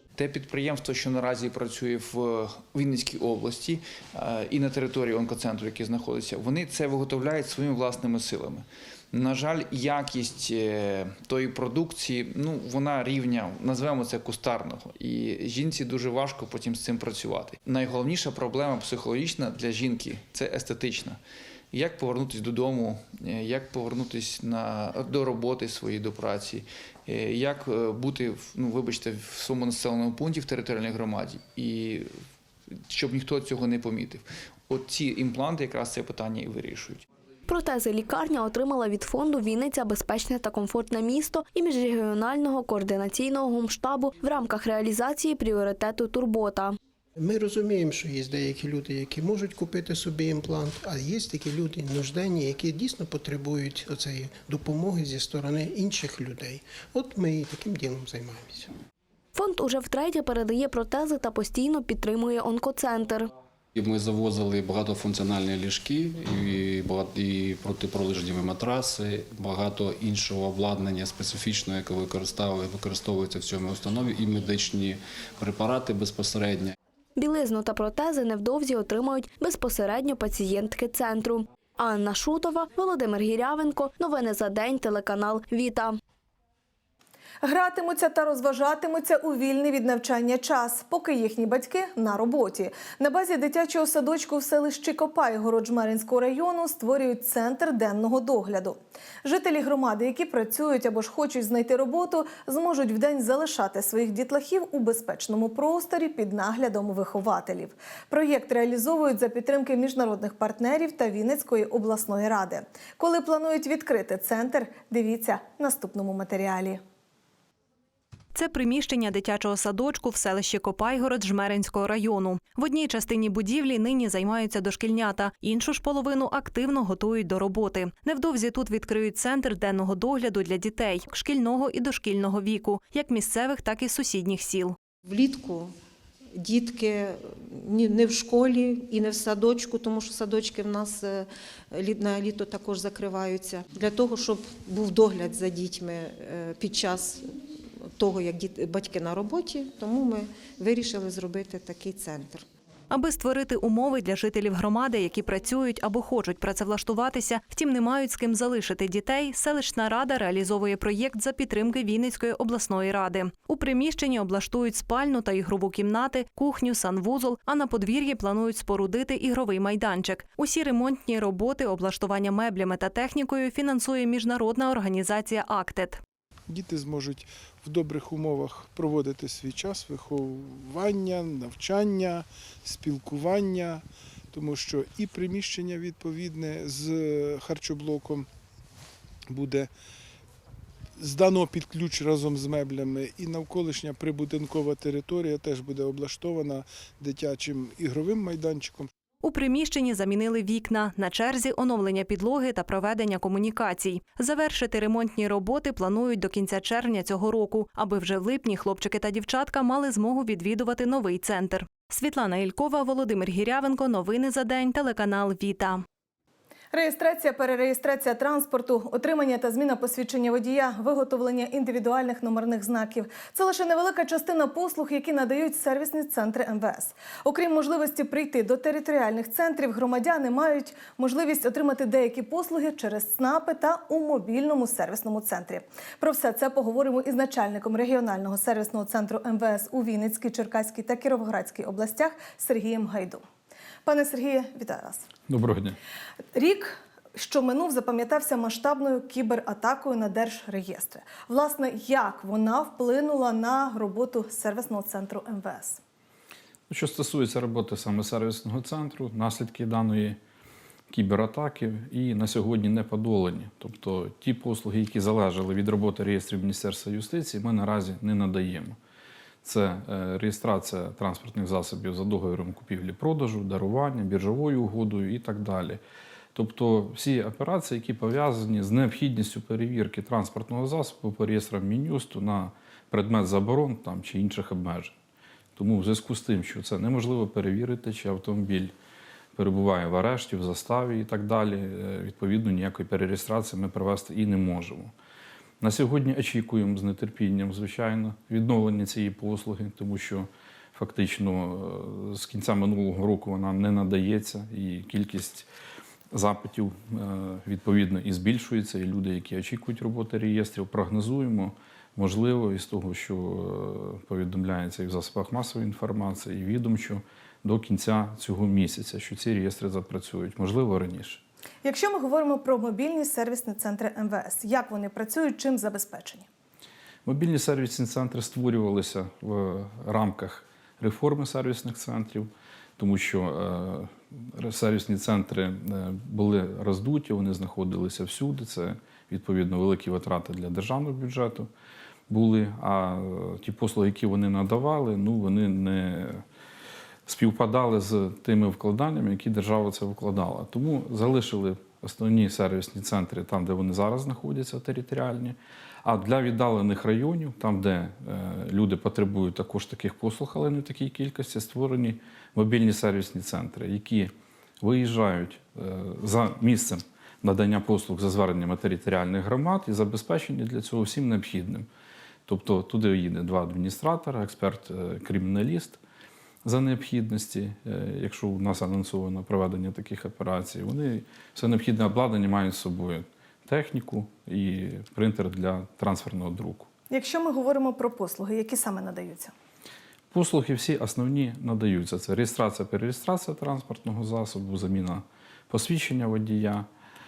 Те підприємство, що наразі працює в Вінницькій області е, і на території онкоцентру, який знаходиться, вони це виготовляють своїми власними силами. На жаль, якість е, тої продукції, ну вона рівня, назвемо це кустарного, і жінці дуже важко потім з цим працювати. Найголовніша проблема психологічна для жінки це естетична. Як повернутися додому, е, як повернутися на до роботи своєї до праці, е, як е, бути ну, вибачте, в своєму населеному пункті в територіальній громаді, і щоб ніхто цього не помітив. От ці імпланти якраз це питання і вирішують. Протези лікарня отримала від фонду Вінниця безпечне та комфортне місто і міжрегіонального координаційного гумштабу в рамках реалізації пріоритету Турбота. Ми розуміємо, що є деякі люди, які можуть купити собі імплант, а є такі люди нужденні, які дійсно потребують оцеї допомоги зі сторони інших людей. От ми і таким ділом займаємося. Фонд уже втретє передає протези та постійно підтримує онкоцентр. Ми завозили багатофункціональні ліжки і багато матраси, багато іншого обладнання специфічного, яке використовує- використовується в цьому установі, і медичні препарати безпосередньо. Білизну та протези невдовзі отримають безпосередньо пацієнтки центру. Анна Шутова, Володимир Гірявенко. Новини за день. Телеканал Віта. Гратимуться та розважатимуться у вільний від навчання час, поки їхні батьки на роботі. На базі дитячого садочку в селищі Копай Город-Жмеринського району створюють центр денного догляду. Жителі громади, які працюють або ж хочуть знайти роботу, зможуть вдень залишати своїх дітлахів у безпечному просторі під наглядом вихователів. Проєкт реалізовують за підтримки міжнародних партнерів та Вінницької обласної ради. Коли планують відкрити центр, дивіться в наступному матеріалі. Це приміщення дитячого садочку в селищі Копайгород Жмеринського району. В одній частині будівлі нині займаються дошкільнята, іншу ж половину активно готують до роботи. Невдовзі тут відкриють центр денного догляду для дітей шкільного і дошкільного віку, як місцевих, так і сусідніх сіл. Влітку дітки ні- не в школі і не в садочку, тому що садочки в нас е, на літо також закриваються. Для того, щоб був догляд за дітьми е, під час того, як діти, батьки на роботі, тому ми вирішили зробити такий центр. Аби створити умови для жителів громади, які працюють або хочуть працевлаштуватися, втім не мають з ким залишити дітей. Селищна рада реалізовує проєкт за підтримки Вінницької обласної ради. У приміщенні облаштують спальну та ігрову кімнати, кухню, санвузол. А на подвір'ї планують спорудити ігровий майданчик. Усі ремонтні роботи, облаштування меблями та технікою фінансує міжнародна організація Актет. Діти зможуть в добрих умовах проводити свій час виховання, навчання, спілкування, тому що і приміщення відповідне з харчоблоком буде здано під ключ разом з меблями, і навколишня прибудинкова територія теж буде облаштована дитячим ігровим майданчиком. У приміщенні замінили вікна. На черзі оновлення підлоги та проведення комунікацій. Завершити ремонтні роботи планують до кінця червня цього року, аби вже в липні хлопчики та дівчатка мали змогу відвідувати новий центр. Світлана Ількова, Володимир Гірявенко. Новини за день. Телеканал Віта. Реєстрація, перереєстрація транспорту, отримання та зміна посвідчення водія, виготовлення індивідуальних номерних знаків це лише невелика частина послуг, які надають сервісні центри МВС. Окрім можливості прийти до територіальних центрів, громадяни мають можливість отримати деякі послуги через ЦНАПи та у мобільному сервісному центрі. Про все це поговоримо із начальником регіонального сервісного центру МВС у Вінницькій, Черкаській та Кіровоградській областях Сергієм Гайду. Пане Сергіє, вітаю вас. Доброго дня. Рік, що минув, запам'ятався масштабною кібератакою на держреєстри. Власне, як вона вплинула на роботу сервісного центру МВС? Ну, Що стосується роботи саме сервісного центру, наслідки даної кібератаки і на сьогодні не подолані. Тобто ті послуги, які залежали від роботи реєстрів Міністерства юстиції, ми наразі не надаємо. Це е, реєстрація транспортних засобів за договіром купівлі-продажу, дарування, біржовою угодою і так далі. Тобто всі операції, які пов'язані з необхідністю перевірки транспортного засобу по реєстрам Мін'юсту на предмет заборон там, чи інших обмежень. Тому в зв'язку з тим, що це неможливо перевірити, чи автомобіль перебуває в арешті, в заставі і так далі, е, відповідно ніякої перереєстрації ми провести і не можемо. На сьогодні очікуємо з нетерпінням, звичайно, відновлення цієї послуги, тому що фактично е, з кінця минулого року вона не надається, і кількість запитів е, відповідно і збільшується. І люди, які очікують роботи реєстрів, прогнозуємо. Можливо, із того, що е, повідомляється і в засобах масової інформації, і відомчо до кінця цього місяця, що ці реєстри запрацюють, можливо, раніше. Якщо ми говоримо про мобільні сервісні центри МВС, як вони працюють, чим забезпечені? Мобільні сервісні центри створювалися в рамках реформи сервісних центрів, тому що е, сервісні центри е, були роздуті, вони знаходилися всюди. Це відповідно великі витрати для державного бюджету були. А е, ті послуги, які вони надавали, ну вони не співпадали з тими вкладаннями, які держава це вкладала. Тому залишили основні сервісні центри там, де вони зараз знаходяться, територіальні. А для віддалених районів, там, де е, люди потребують також таких послуг, але не в такій кількості, створені мобільні сервісні центри, які виїжджають е, за місцем надання послуг за зверненнями територіальних громад і забезпечені для цього всім необхідним. Тобто туди їде два адміністратора, експерт-криміналіст за необхідності, е, якщо у нас анонсовано проведення таких операцій, вони все необхідне обладнання мають з собою техніку і принтер для трансферного друку. Якщо ми говоримо про послуги, які саме надаються? Послуги всі основні надаються. Це реєстрація, перереєстрація транспортного засобу, заміна посвідчення водія,